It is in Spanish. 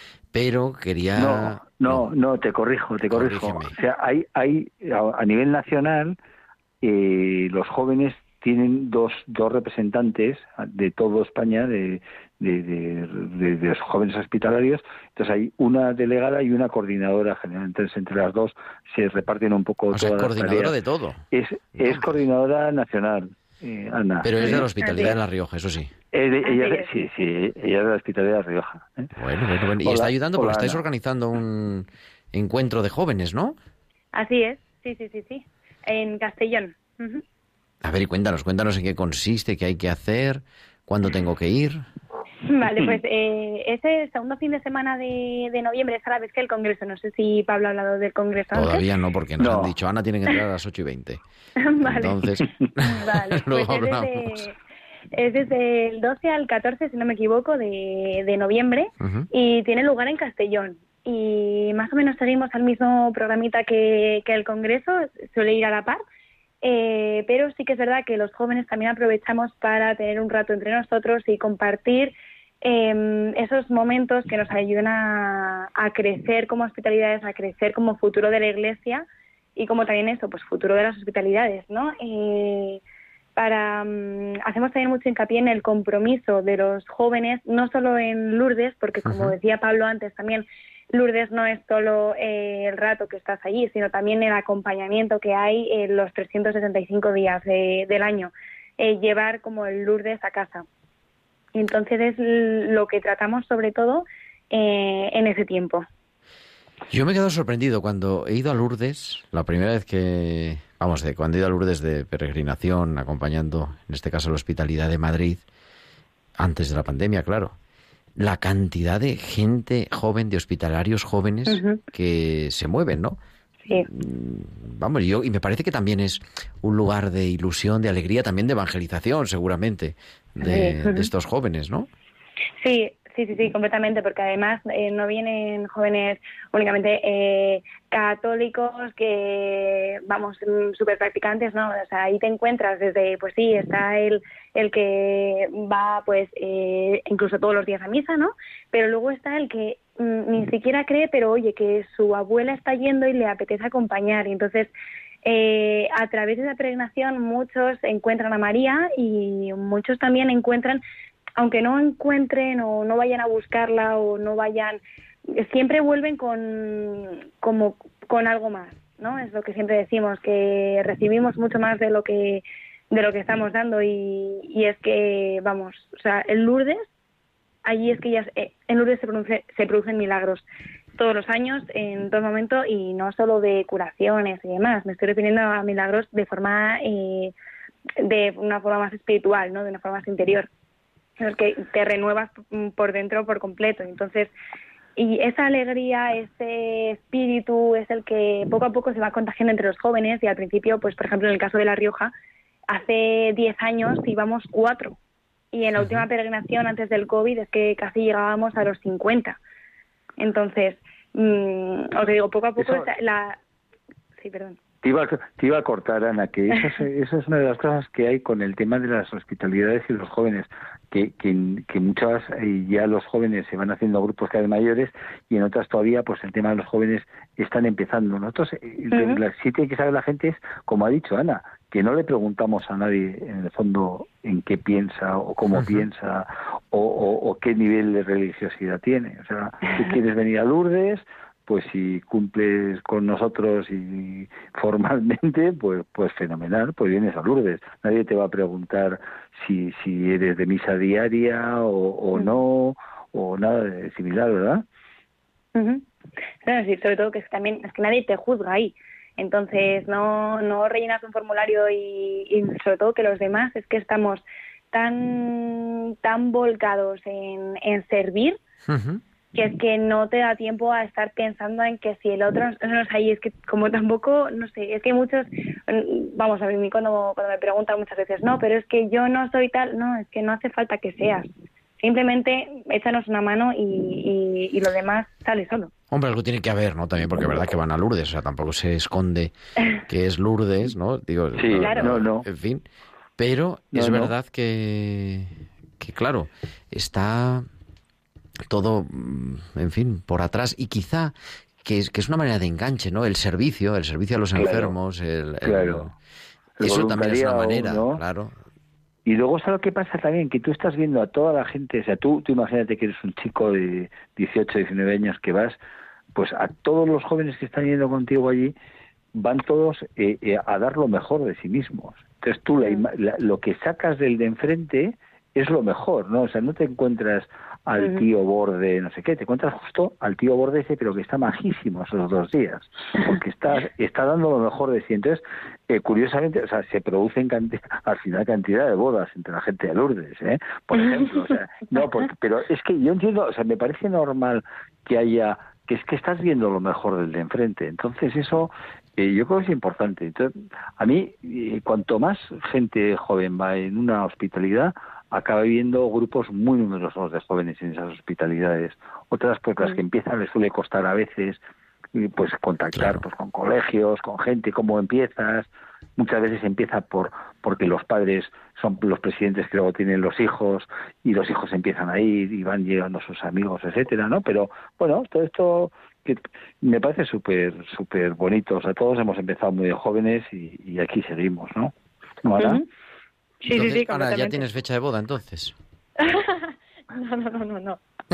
pero quería... No, no, no, te corrijo, te corrijo. O sea, hay, hay a nivel nacional, eh, los jóvenes tienen dos, dos representantes de toda España, de, de, de, de, los jóvenes hospitalarios. Entonces hay una delegada y una coordinadora general. Entonces entre las dos se reparten un poco o sea, coordinadora de todo. Es, es coordinadora nacional. Eh, Ana. Pero es de la hospitalidad de La Rioja, eso sí. ella, sí, sí, ella es de la hospitalidad de La Rioja. ¿eh? Bueno, bueno, bueno. Y está ayudando porque estáis organizando un encuentro de jóvenes, ¿no? Así es, sí, sí, sí, sí. En Castellón. A ver, y cuéntanos, cuéntanos en qué consiste, qué hay que hacer, cuándo tengo que ir. Vale, pues eh, ese segundo fin de semana de, de, noviembre es a la vez que el Congreso. No sé si Pablo ha hablado del Congreso. Todavía no, porque nos han dicho, Ana tiene que entrar a las 8 y 20. vale. Entonces, vale. luego pues hablamos. Es desde, es desde, el 12 al 14, si no me equivoco, de, de noviembre uh -huh. y tiene lugar en Castellón. Y más o menos seguimos al mismo programita que, que el Congreso, suele ir a la par. Eh, pero sí que es verdad que los jóvenes también aprovechamos para tener un rato entre nosotros y compartir eh, esos momentos que nos ayudan a, a, crecer como hospitalidades, a crecer como futuro de la Iglesia y como también eso, pues futuro de las hospitalidades, ¿no? Eh, para mm, hacemos también mucho hincapié en el compromiso de los jóvenes, no solo en Lourdes, porque como decía Pablo antes también, Lourdes no es solo eh, el rato que estás allí, sino también el acompañamiento que hay en los 365 días del año, eh, llevar como el Lourdes a casa. Entonces es lo que tratamos sobre todo eh, en ese tiempo. Yo me he quedado sorprendido cuando he ido a Lourdes, la primera vez que, vamos, de cuando he ido a Lourdes de peregrinación, acompañando, en este caso, la Hospitalidad de Madrid, antes de la pandemia, claro. La cantidad de gente joven, de hospitalarios jóvenes que se mueven, ¿no? Sí. Mm, vamos, yo, y me parece que también es un lugar de ilusión, de alegría, también de evangelización, seguramente, de, de estos jóvenes, ¿no? Sí, Sí, sí, sí, completamente, porque además eh, no vienen jóvenes únicamente eh, católicos que, vamos, mm, súper practicantes, ¿no? O sea, ahí te encuentras desde, pues sí, está el, el que va, pues, eh, incluso todos los días a misa, ¿no? Pero luego está el que mm, ni siquiera cree, pero oye, que su abuela está yendo y le apetece acompañar. Y entonces, a través de esa peregrinación muchos encuentran a María y muchos también encuentran aunque no encuentren o no vayan a buscarla o no vayan, siempre vuelven con, como, con algo más, ¿no? Es lo que siempre decimos, que recibimos mucho más de lo que, de lo que estamos dando y, es que, vamos, o sea, en Lourdes, allí es que ya, eh, en Lourdes se, se producen milagros todos los años, en todo momento, y no solo de curaciones y demás, me estoy refiriendo a milagros de forma, eh, de una forma más espiritual, ¿no? De una forma más interior en el que te renuevas por dentro por completo. Entonces, y esa alegría, ese espíritu es el que poco a poco se va contagiando entre los jóvenes y al principio, pues por ejemplo en el caso de La Rioja, hace 10 años íbamos cuatro y en la última peregrinación antes del COVID es que casi llegábamos a los 50. Entonces, mmm, os digo, poco a poco la... Sí, perdón. Te iba, te iba a cortar, Ana, que esa es, esa es, una de las cosas que hay con el tema de las hospitalidades y los jóvenes que, que, muchas eh, ya los jóvenes se van haciendo grupos cada vez mayores y en otras todavía pues el tema de los jóvenes están empezando. Nosotros uh -huh. sí tiene que saber la gente es, como ha dicho Ana, que no le preguntamos a nadie en el fondo en qué piensa o cómo piensa o, o, o, qué nivel de religiosidad tiene. O sea, si quieres venir a Lourdes, pues si cumples con nosotros y formalmente, pues, pues fenomenal, pues vienes a Lourdes. Nadie te va a preguntar si, si eres de misa diaria o, o no, o nada de similar, ¿verdad? Uh -huh. sí, sobre todo que es, también es que nadie te juzga ahí. Entonces, no, no rellenas un formulario y, y sobre todo que los demás es que estamos tan, tan volcados en, en servir uh -huh que es que no te da tiempo a estar pensando en que si el otro no es ahí, es que como tampoco, no sé, es que muchos, vamos a mí cuando, cuando me preguntan muchas veces, no, pero es que yo no soy tal, no, es que no hace falta que seas. Simplemente échanos una mano y, y, y lo demás sale solo. Hombre, algo tiene que haber, ¿no? También porque es verdad que van a Lourdes, o sea, tampoco se esconde que es Lourdes, ¿no? Digo, sí, no, claro. no, no. En fin, pero no, es verdad que, que, claro, está todo, mm, en fin, por atrás y quizá que es, que es una manera de enganche, ¿no? El servicio, el servicio a los claro, enfermos, el, claro. el, eso también es una manera, ¿no? claro. Y luego, ¿sabes lo que pasa también? Que tú estás viendo a toda la gente, o sea, tú, tú imagínate que eres un chico de 18, 19 años que vas, pues a todos los jóvenes que están yendo contigo allí, van todos eh, eh, a dar lo mejor de sí mismos. Entonces tú la, la, lo que sacas del de enfrente es lo mejor, ¿no? O sea, no te encuentras al tío borde, no sé qué, te encuentras justo al tío borde ese, pero que está majísimo esos dos días, porque está, está dando lo mejor de sí. Entonces, eh, curiosamente, o sea, se producen al final cantidad de bodas entre la gente de Lourdes, ¿eh? Por ejemplo, o sea, no, porque, pero es que yo entiendo, o sea, me parece normal que haya, que es que estás viendo lo mejor del de enfrente. Entonces, eso eh, yo creo que es importante. Entonces, a mí, eh, cuanto más gente joven va en una hospitalidad, acaba viendo grupos muy numerosos de jóvenes en esas hospitalidades. Otras, pues las que empiezan les suele costar a veces pues contactar claro. pues con colegios, con gente, cómo empiezas. Muchas veces empieza por porque los padres son los presidentes que luego tienen los hijos y los hijos empiezan a ir y van llegando sus amigos, etcétera, ¿no? Pero bueno, todo esto me parece súper súper bonito. O sea, todos hemos empezado muy jóvenes y, aquí seguimos, ¿no? ¿No, Sí, sí, sí. Ana, ¿ya tienes fecha de boda entonces? no, no, no, no.